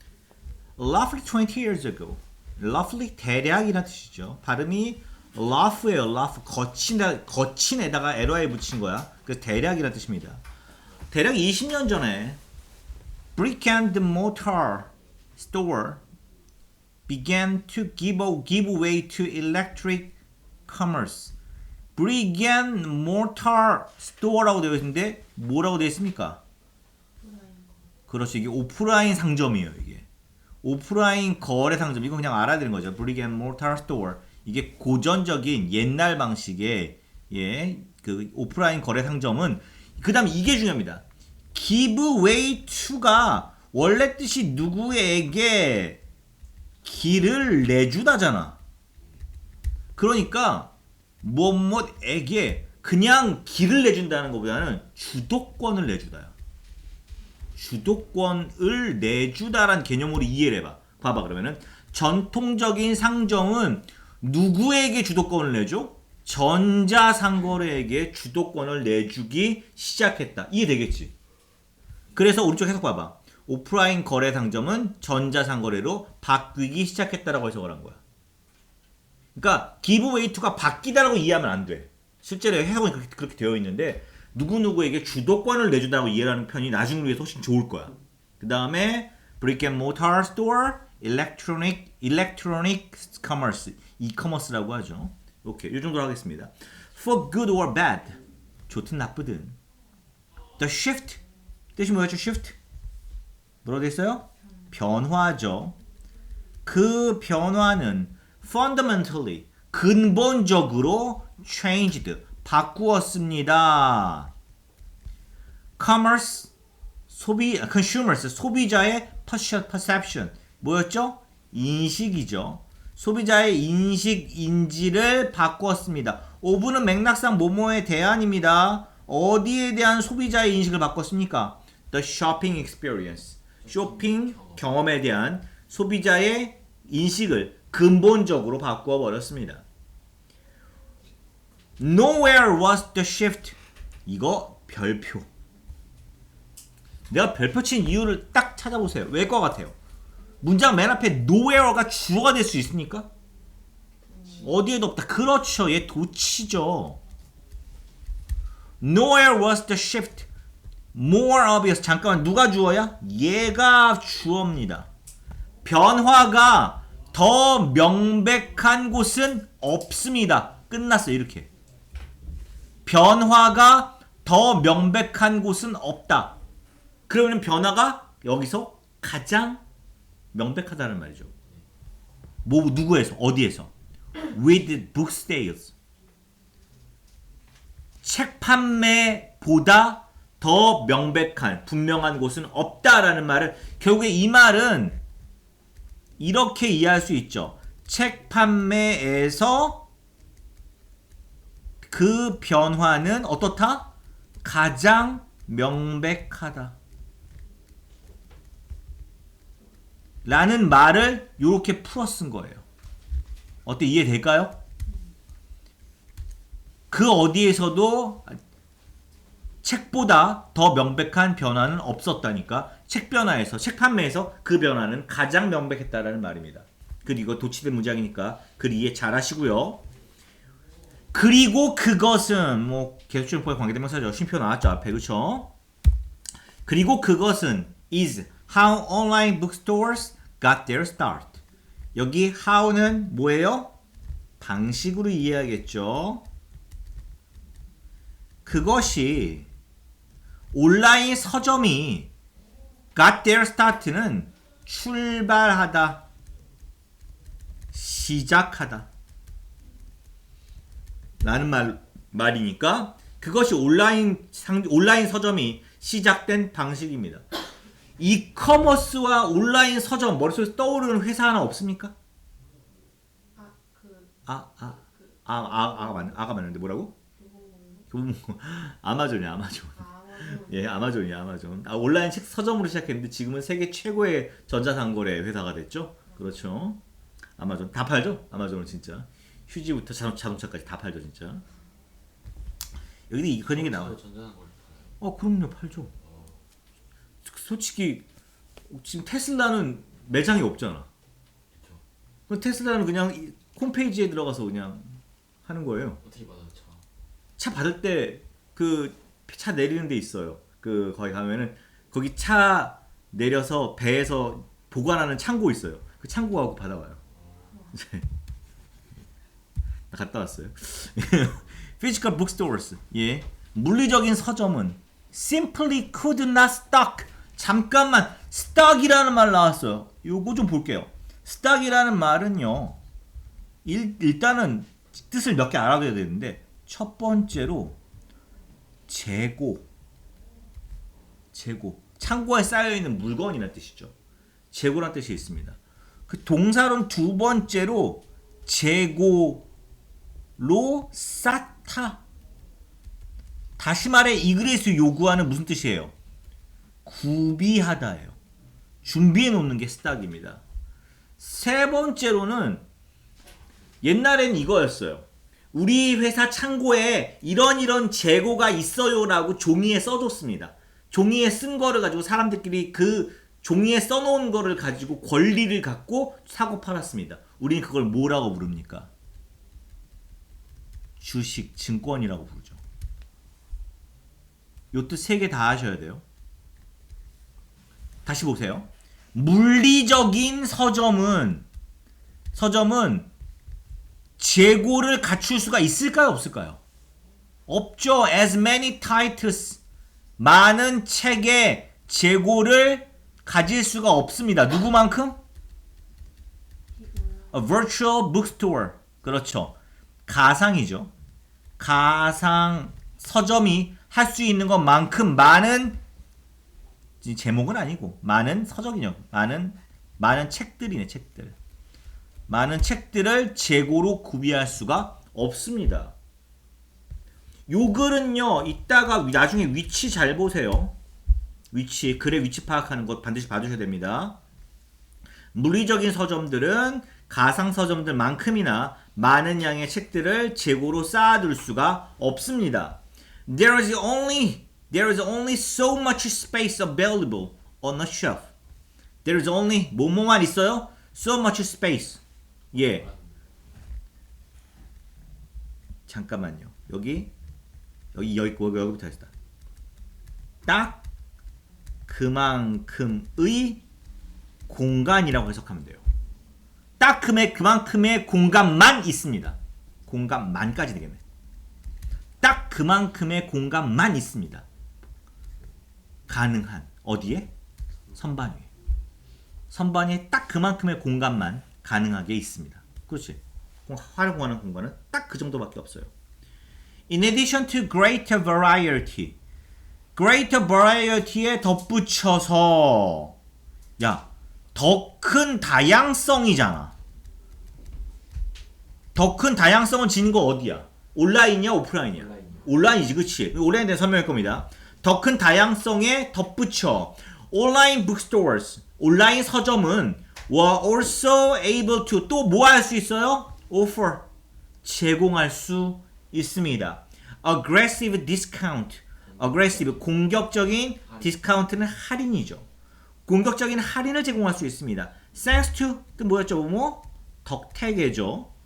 Roughly 20 years ago. Roughly 대략이란 뜻이죠. 발음이 rough예요. rough 거친다 거친에다가 ly 붙인 거야. 그 대략이란 뜻입니다. 대략 20년 전에 brick and mortar store began to give, give way to electric commerce. And mortar store라고 되어 있는데 뭐라고 되어 있습니까? 그렇죠. 이게 오프라인 상점이에요. 이게 오프라인 거래 상점. 이거 그냥 알아야 되는 거죠. and mortar store. 이게 고전적인 옛날 방식의 예, 그 오프라인 거래 상점은 그 다음에 이게 중요합니다. way to가 원래 뜻이 누구에게 길을 내주다잖아. 그러니까 뭐뭐에게 그냥 길을 내준다는 것보다는 주도권을 내주다요. 주도권을 내주다란 개념으로 이해를 해봐. 봐봐 그러면은 전통적인 상점은 누구에게 주도권을 내줘? 전자상거래에게 주도권을 내주기 시작했다. 이해되겠지? 그래서 오른쪽 해석 봐봐. 오프라인 거래 상점은 전자상거래로 바뀌기 시작했다라고 해석을 한 거야. 그러니까 기브웨이투가 바뀌다라고 이해하면 안 돼. 실제로 해석은 그렇게, 그렇게 되어 있는데 누구누구에게 주도권을 내준다고 이해하는 편이 나중을 위해서 훨씬 좋을 거야. 그 다음에 brick and electronic, electronic commerce, e-commerce라고 하죠. 오케이, 이 정도로 하겠습니다. For good or bad, 좋든 나쁘든. The shift, 뜻이 뭐였죠? shift? 뭐라고 돼 있어요? 변화죠. 그 변화는 fundamentally 근본적으로 changed 바꾸었습니다. commerce 소비 아, consumers 소비자의 perce- perception 뭐였죠? 인식이죠. 소비자의 인식 인지를 바꾸었습니다. 오브는 맥락상 뭐뭐에 대한입니다. 어디에 대한 소비자의 인식을 바꿨습니까? The shopping experience. 쇼핑 경험에 대한 소비자의 인식을 근본적으로 바꾸어 버렸습니다. Nowhere was the shift. 이거 별표. 내가 별표 친 이유를 딱 찾아보세요. 왜 것 같아요? 문장 맨 앞에 nowhere가 주어가 될 수 있습니까? 어디에도 없다. 그렇죠. 얘 도치죠. Nowhere was the shift. More obvious. 잠깐만 누가 주어야? 얘가 주어입니다. 변화가 더 명백한 곳은 없습니다. 끝났어 이렇게. 변화가 더 명백한 곳은 없다. 그러면 변화가 여기서 가장 명백하다는 말이죠. 뭐 누구에서 어디에서? With book sales. 책 판매보다 더 명백한 분명한 곳은 없다라는 말을 결국에 이 말은 이렇게 이해할 수 있죠. 책 판매에서 그 변화는 어떻다? 가장 명백하다. 라는 말을 이렇게 풀어 쓴 거예요. 어때 이해될까요? 그 어디에서도 책보다 더 명백한 변화는 없었다니까 책 변화에서 책 판매에서 그 변화는 가장 명백했다라는 말입니다. 그리고 도치된 문장이니까 그 이해 잘 하시고요. 그리고 그것은 뭐 계속적인 관계대명사죠. 쉼표 나왔죠 앞에 그렇죠? 그리고 그것은 is how online bookstores got their start. 여기 how는 뭐예요? 방식으로 이해하겠죠. 그것이 온라인 서점이 got their start는 출발하다, 시작하다. 라는 말, 말이니까 그것이 온라인 상, 온라인 서점이 시작된 방식입니다. 이커머스와 온라인 서점 머릿속에 떠오르는 회사 하나 없습니까? 아, 그 아, 아, 아, 아, 아가 맞는데 뭐라고? 아마존이야, 아마존. 아마존 예, 아마존이야, 아마존. 아, 온라인 책 서점으로 시작했는데 지금은 세계 최고의 전자상거래 회사가 됐죠? 그렇죠. 아마존 다 팔죠? 아마존은 진짜 휴지부터 자동, 자동차까지 다 팔죠, 진짜. 여기 이 그런 얘기 나와요. 걸 팔아요. 어 그럼요 팔죠. 솔직히 지금 테슬라는 매장이 없잖아. 그럼 테슬라는 그냥 이 홈페이지에 들어가서 그냥 하는 거예요. 어떻게 받아요, 차? 차 받을 때 그 차 내리는 데 있어요. 그 거기 가면은 거기 차 내려서 배에서 보관하는 창고 있어요. 그 창고 가고 받아와요. 이제 나 갔다 왔어요. Physical bookstores. 예. 물리적인 서점은 simply could not stock. 잠깐만 stock이라는 말 나왔어요. 요거 좀 볼게요. stock이라는 말은요. 일, 일단은 뜻을 몇 개 알아둬야 되는데 첫 번째로 재고 재고 창고에 쌓여 있는 물건이라는 뜻이죠. 재고란 뜻이 있습니다. 그 동사로는 두 번째로 재고로 쌓다. 다시 말해 이 글에서 요구하는 무슨 뜻이에요? 구비하다예요. 준비해 놓는 게 스탁입니다. 세 번째로는 옛날엔 이거였어요. 우리 회사 창고에 이런 이런 재고가 있어요라고 종이에 써줬습니다. 종이에 쓴 거를 가지고 사람들끼리 그 종이에 써놓은 거를 가지고 권리를 갖고 사고 팔았습니다. 우리는 그걸 뭐라고 부릅니까? 주식, 증권이라고 부르죠. 요뜻 세 개 다 하셔야 돼요. 다시 보세요. 물리적인 서점은 서점은 재고를 갖출 수가 있을까요, 없을까요? 없죠. As many titles 많은 책의 재고를 가질 수가 없습니다. 누구만큼? A virtual bookstore. 그렇죠. 가상이죠. 가상 서점이 할 수 있는 것만큼 많은 이 제목은 아니고 많은 서적이요. 많은 많은 책들이네, 책들. 많은 책들을 재고로 구비할 수가 없습니다. 요 글은요, 이따가 나중에 위치 잘 보세요. 위치, 글의 위치 파악하는 것 반드시 봐주셔야 됩니다. 물리적인 서점들은 가상 서점들만큼이나 많은 양의 책들을 재고로 쌓아둘 수가 없습니다. There is only there is only so much space available on a shelf. There is only 뭐뭐만 있어요? So much space. 예. 잠깐만요. 여기 여기 여기 여기 여기부터 했다. 딱 그만큼의 공간이라고 해석하면 돼요. 딱 그만큼의 그만큼의 공간만 있습니다. 공간만까지 되겠네. 딱 그만큼의 공간만 있습니다. 가능한 어디에? 선반 위에. 선반 위에 딱 그만큼의 공간만 가능하게 있습니다. 그렇지. 활용하는 공간은 딱 그 정도밖에 없어요. In addition to greater variety, greater variety에 덧붙여서 야, 더 큰 다양성이잖아. 더 큰 다양성은 지닌 거 어디야? 온라인이야, 오프라인이야? 온라인이요. 온라인 이지, 그치? 온라인에 대해 설명할 겁니다. 더 큰 다양성에 덧붙여 온라인 bookstores, 온라인 서점은 were also able to 또 뭐 할 수 있어요? offer, 제공할 수 있습니다. aggressive discount, aggressive 공격적인 디스카운트는 할인이죠. 공격적인 할인을 제공할 수 있습니다. thanks to 또 뭐였죠? 뭐 덕택이죠.